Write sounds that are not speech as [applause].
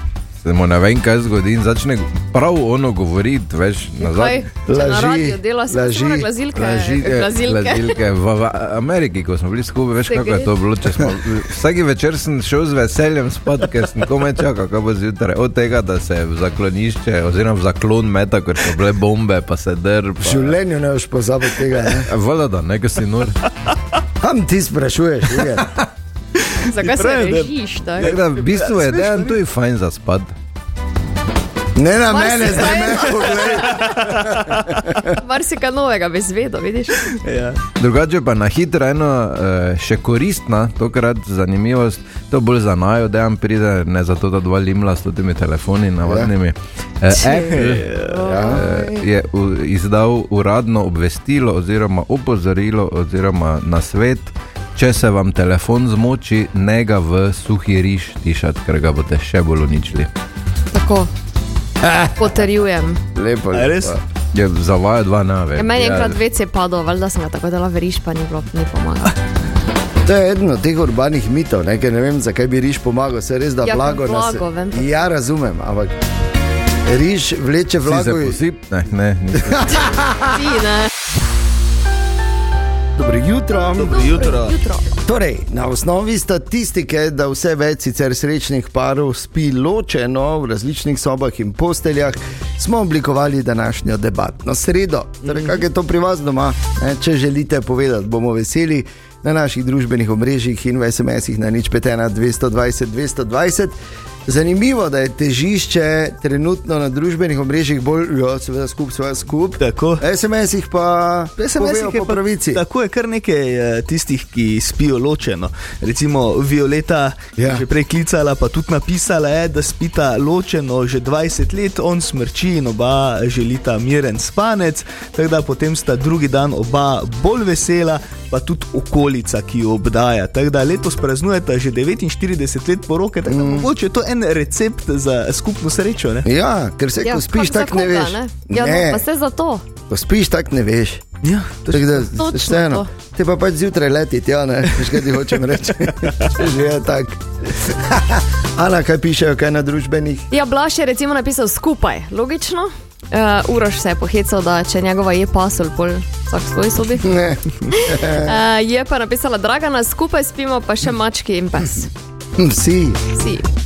se mu ne vem kaj zgodi in začne prav ono govoriti, veš, nazaj. Kaj, če na Laži, radiju dela, si laži, mora glazilke. Lažilke, lažilke. V, v Ameriki, ko smo bili skupaj, veš, Se kako je gre. to bilo. če [laughs] Smo, vsaki večer sem šel z veseljem spat, ker sem komaj čakal, kako bo zjutraj. Od tega, da se v zaklonišče, oziroma v zaklon meta, ker so bile bombe, pa se drb. V življenju ne boš pozabil tega. [laughs] Ne? Voda, da nekaj si nor. Kam ti sprašuješ? [laughs] Igor? Zakaj se Pravim, da- režiš? tako? Tako da, v bistvu je dejan tudi fajn za spat. Ne na Mar si mene, zdaj zdaj- me poglej. [laughs] Marsikaj novega bi zvedel, vidiš? Ja. Drugače pa na hitro eno eh, še koristna, tokrat zanimivost, to bolj za najo, da jim pride, ne zato, da dva limla s temi telefoni, navadnimi. Ja. Apple Ja. eh, je u, izdal uradno obvestilo oziroma opozorilo oziroma nasvet. Če se vam telefon zmoči, ne ga v suhi riž tišati, ker ga boste še bolj uničili. Tako. Eh. Potrjujem. Lepo, A res? lepo. Je zavaja dva nave. Ja, meni je enkrat vec je padel, valjda sem ga tako dala v riž, pa ni bilo, ni pomagalo. To je eden od teh urbanih mitov, ne, ker ne vem, zakaj bi riž pomagal. Se res da Ja, blago blago, vem. nas. Ja, razumem, ampak riž vleče Si se vlago. iz- posip? Ne, ne, nisem. Ti ne. Dobro jutro. Dobro jutro. Jutro. Torej, na osnovi statistike, da vse več sicer srečnih parov spi ločeno v različnih sobah in posteljah, smo oblikovali današnjo debatno sredo. Torej, kako je to pri vas doma? Ne, Če želite povedati, bomo veseli na naših družbenih omrežjih in v SMS-ih na nič petena 220 220. Zanimivo, da je težišče trenutno na družbenih omrežjih bolj, jo, seveda, skup, seveda, skup. Tako. SMS-ih pa, SMS-ih povejo po pravici. Tako je kar nekaj eh, tistih, ki spijo ločeno. Recimo Violeta Ja. ja. je že prej klicala, pa tudi napisala, je, da spita ločeno že 20 let, on smrči in oba želita miren spanec. Tako da potem sta drugi dan oba bolj vesela, pa tudi okolica, ki jo obdaja. Tako da letos praznujeta že 49 let poroke, tako da mm. mogoče je to en recept za skupno srečo. Ne? Ja, ker se ja, ko kako spiš, za tako ne koga, veš. Ne? Ja, Ne, no, pa se zato. ko spiš, tako ne veš. Ja, Tako da, Točno vseeno, te pa pač zjutraj leti, ja, ne veš, kaj ti hočem reči. Že je tako. [laughs] Ana, kaj pišejo, kaj na družbenih? [laughs] Ja, Blaž je recimo napisal skupaj, logično. Uh, Uroš se je pohecal, da če njegova je pasel, pol vsak v svoji sobi. Ne. Uh, je pa napisala, draga nas skupaj spimo, pa še mački in pes. Hm, Vsi, Vsi,